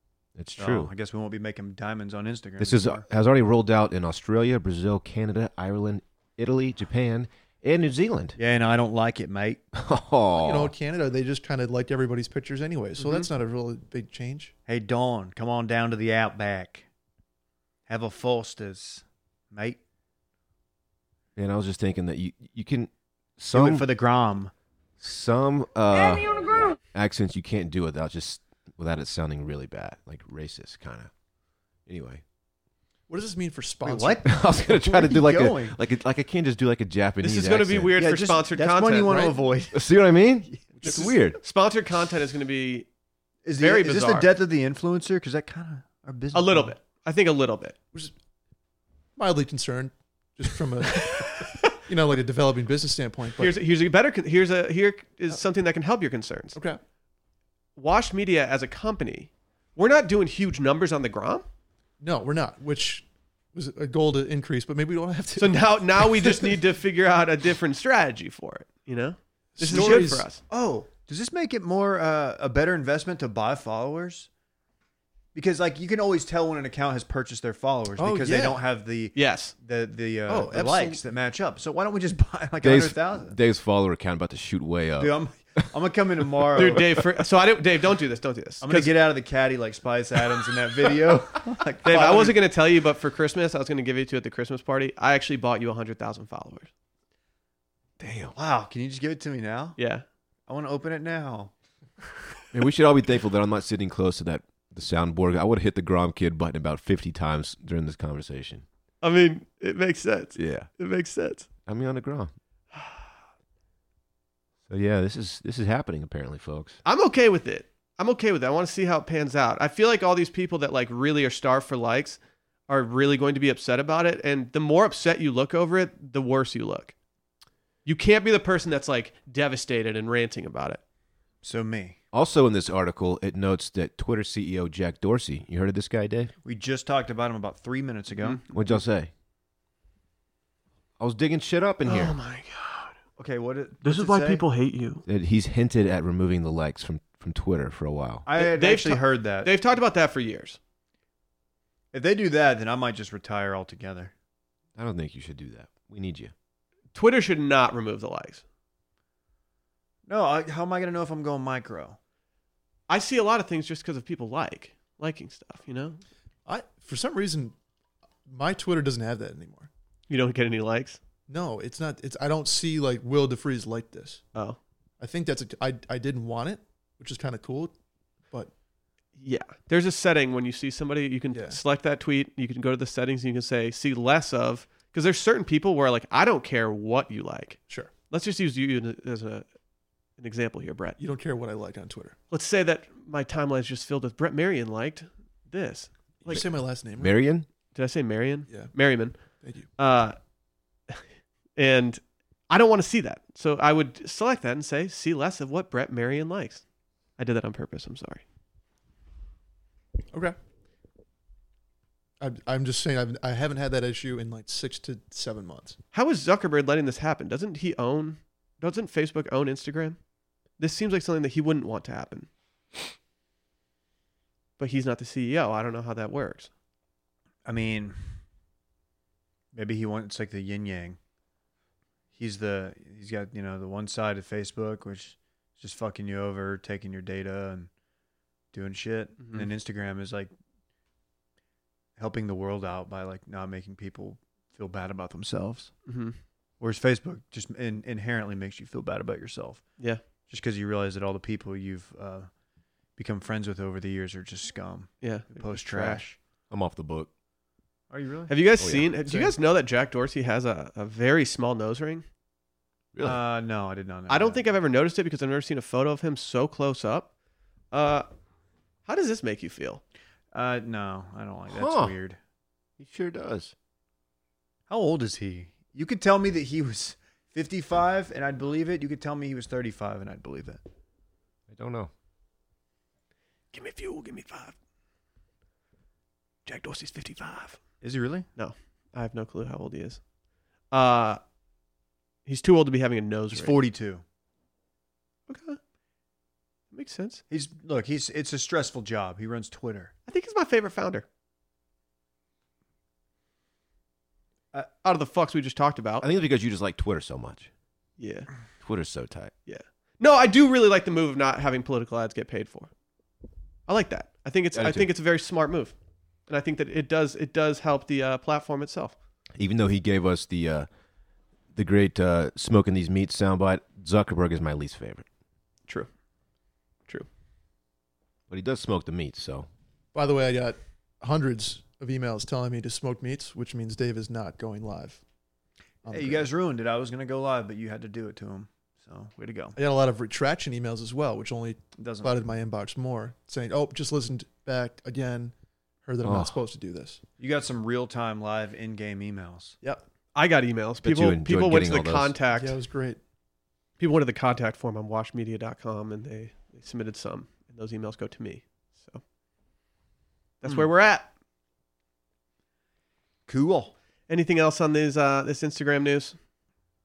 it's So true. I guess we won't be making diamonds on Instagram. This is anymore. has already rolled out in Australia, Brazil, Canada, Ireland, Italy, Japan, and New Zealand. yeah, and I don't like it, mate. Oh, You know, Canada, they just kind of liked everybody's pictures anyway, so Mm-hmm. that's not a really big change. Hey, Dawn, come on down to the Outback. Have a Foster's, mate. and I was just thinking that you you can Do some it for the Grom. some uh, accents you can't do without just without it sounding really bad, like racist kind of. Anyway, What does this mean for sponsor? what? I was gonna try Where to are do you like going? a like a, like I can't just do like a Japanese. This is going to be accent. weird Yeah, for just- sponsored that's content. one you want right? to avoid. See what I mean? It's is- weird. Sponsored content is going to be Is, Very the, is this the bizarre. death of the influencer? Because that kind of our business. a little model. bit. I think a little bit. Which is mildly concerned, just from a you know like a developing business standpoint. But, Uh, here's a, here's a better con- here's a here is something that can help your concerns. okay. Wash Media as a company, we're not doing huge numbers on the Grom. No, we're not. Which was a goal to increase, but maybe we don't have to. So now now we just need to figure out a different strategy for it. You know, this is Stories- good for us. Oh, does this make it more uh, a better investment to buy followers? Because like you can always tell when an account has purchased their followers Oh, because they yeah. don't have the Yes, the the, uh, Oh, the absolute- likes that match up. So why don't we just buy like a hundred Dave's, thousand? Dave's follower account about to shoot way up. Dude, I'm I'm gonna come in tomorrow. dude, Dave. For, so I don't, Dave, don't do this. Don't do this. I'm gonna 'Cause, get out of the caddy like Spice Adams in that video. like, Dave, I 500 wasn't gonna tell you, but for Christmas, I was gonna give it to you at the Christmas party. I actually bought you hundred thousand followers. Damn. Wow, can you just give it to me now? Yeah, I want to open it now. And we should all be thankful that I'm not sitting close to that the soundboard. I would have hit the Grom Kid button about 50 times during this conversation. I mean, it makes sense. Yeah. It makes sense. I'm on the Grom. So yeah, this is this is happening apparently, folks. I'm okay with it. I'm okay with it. I want to see how it pans out. I feel like all these people that like really are starved for likes are really going to be upset about it. And the more upset you look over it, the worse you look. You can't be the person that's like devastated and ranting about it. So me, Also in this article, it notes that Twitter CEO Jack Dorsey. You heard of this guy, Dave? we just talked about him about three minutes ago. Mm-hmm. What'd y'all say? I was digging shit up in Oh here. my god. Okay, what? It, This what's is it why say? people hate you. That he's hinted at removing the likes from from Twitter for a while. I had They've actually ta- heard that. They've talked about that for years. If they do that, then I might just retire altogether. I don't think you should do that. We need you. Twitter should not remove the likes. No, I, how am I going to know if I'm going micro? I see a lot of things just because of people like liking stuff, you know? I for some reason, my Twitter doesn't have that anymore. You don't get any likes. No, it's not. It's I don't see like Will DeFreeze like this. Oh. I think that's a, I I didn't want it, which is kind of cool, but Yeah. There's a setting when you see somebody, you can Yeah. select that tweet. You can go to the settings and you can say, see less of. Because there's certain people where, like, I don't care what you like. sure. Let's just use you as a, an example here, Brett. You don't care what I like on Twitter. Let's say that my timeline's just filled with Brett Marion liked this. Did you say my last name? right? Marion? Did I say Marion? Yeah. Merriman. Thank you. Uh, and I don't want to see that. So I would select that and say, see less of what Brett Marion likes. I did that on purpose. I'm sorry. Okay. I'm, I'm just saying I've, I haven't had that issue in like six to seven months. How is Zuckerberg letting this happen? Doesn't he own? Doesn't Facebook own Instagram? This seems like something that he wouldn't want to happen. but he's not the CEO. I don't know how that works. I mean, maybe he wants like the yin yang. He's the he's got you know the one side of Facebook which is just fucking you over, taking your data and doing shit, Mhm. and then Instagram is like helping the world out by like not making people feel bad about themselves. Mm-hmm. Whereas Facebook just in, inherently makes you feel bad about yourself. Yeah. Just because you realize that all the people you've uh, become friends with over the years are just scum, Yeah. who post trash. I'm off the book. Are you really? Have you guys Oh, yeah. seen? Do you guys know that Jack Dorsey has a, a very small nose ring? Really? Uh, no, I did not. know I don't that. think I've ever noticed it because I've never seen a photo of him so close up. Uh, how does this make you feel? Uh, no, I don't like that. That's Huh. weird. he sure does. How old is he? You could tell me that he was 55 and I'd believe it. You could tell me he was 35 and I'd believe it. I don't know. Give me fuel. Give me five. Jack Dorsey's fifty-five. Is he really? I have no clue how old he is. Uh, he's too old to be having a nose He's ring. 42. Okay, makes sense. He's look. He's it's a stressful job. He runs Twitter. I think he's my favorite founder. Uh, Out of the fucks we just talked about. I think it's because you just like Twitter so much. yeah. Twitter's so tight. No, I do really like the move of not having political ads get paid for. I like that. I think it's I do I think too. it's a very smart move, and I think that it does it does help the uh, platform itself. Even though he gave us the uh, the great uh, smoking these meats soundbite, Zuckerberg is my least favorite. True. True. But he does smoke the meats, so By the way, I got hundreds of emails telling me to smoke meats, which means Dave is not going live. on the Hey, you grid. guys ruined it. I was gonna go live, but you had to do it to him. So way to go. I got a lot of retraction emails as well, which only Doesn't. flooded my inbox more, saying, "Oh, just listened back again, heard that I'm Oh. not supposed to do this." you got some real time live in game emails. I got emails. Bet you People enjoyed people went to the getting all those. contact. Yeah, it was great. People went to the contact form on washmedia.com and they, they submitted some, and those emails go to me. So that's Hmm. where we're at. Cool. Anything else on these uh, this Instagram news?